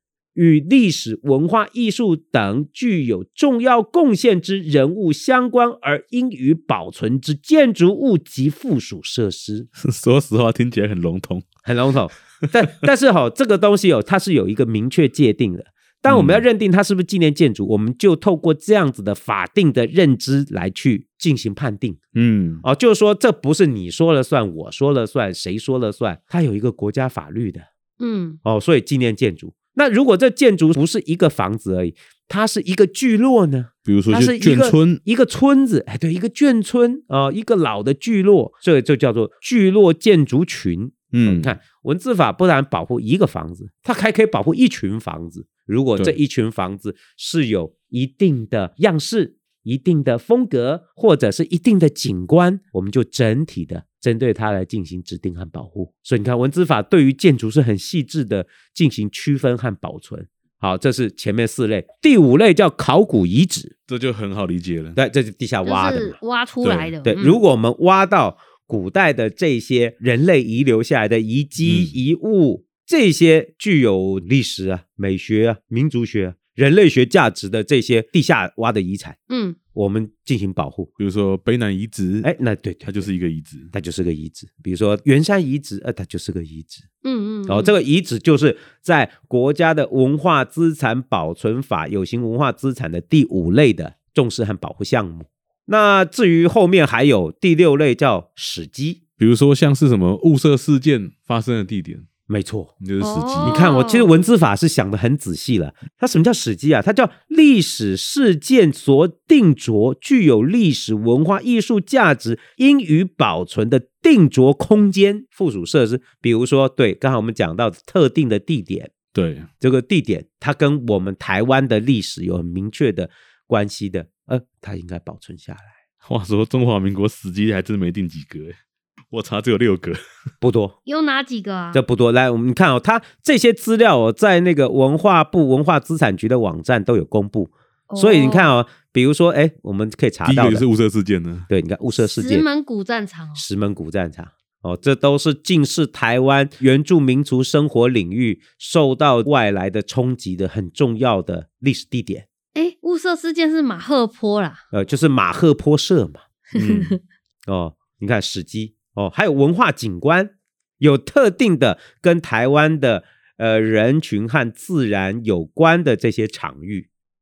与历史文化、艺术等具有重要贡献之人物相关而应予保存之建筑物及附属设施。 说实话，听起来很笼统。很笼统，但但是哈、这个东西哦，它是有一个明确界定的。但我们要嗯认定它是不是纪念建筑，我们就透过这样子的法定的认知来去进行判定。嗯，哦，就是说这不是你说了算，我说了算，谁说了算，它有一个国家法律的嗯哦，所以纪念建筑。那如果这建筑不是一个房子而已，它是一个聚落呢？比如说它就是一眷个村，一个村子，哎，对，一个眷村啊、呃一个老的聚落，这就叫做聚落建筑群。嗯你，看文字法不但保护一个房子，它还可以保护一群房子。如果这对一群房子是有一定的样式、一定的风格，或者是一定的景观，我们就整体的针对它来进行指定和保护。所以你看，文字法对于建筑是很细致的进行区分和保存。好，这是前面四类，第五类叫考古遗址，这就很好理解了。对，这是地下挖就的嘛。是挖出来的，对，嗯如果我们挖到古代的这些人类遗留下来的遗迹、嗯遗物，这些具有历史啊、美学啊、民族学啊人类学价值的这些地下挖的遗产，嗯，我们进行保护。比如说卑南遗址，哎，那对对，它就是一个遗址，它就是个遗址。比如说圆山遗址，呃，它就是个遗址。嗯嗯，哦，这个遗址就是在国家的文化资产保存法有形文化资产的第五类的重视和保护项目。那至于后面还有第六类叫史迹，比如说像是什么雾社事件发生的地点，没错。就是史迹。哦你看，我其实文字法是想的很仔细了。它什么叫史迹啊？它叫历史事件所定着具有历史文化艺术价值，应予保存的定着空间附属设施。比如说，对，刚才我们讲到的特定的地点，对，这个地点，它跟我们台湾的历史有很明确的关系的，呃，它应该保存下来，话说中华民国史迹还真没定几个、哎我查只有六个。不多，有哪几个啊？这不多。来，我们看哦，它这些资料哦，在那个文化部文化资产局的网站都有公布，所以你看哦，哦，比如说，哎，我们可以查第一到个就的是，雾社事件 呢，对，你看雾社事件石、门古战场哦，石门古战场。哦，这都是近世台湾原住民族生活领域受到外来的冲击的很重要的历史地点，哎，雾社事件是马赫坡啦，呃，就是马赫坡社嘛。嗯，哦，你看史迹哦，还有文化景观，有特定的跟台湾的呃人群和自然有关的这些场域，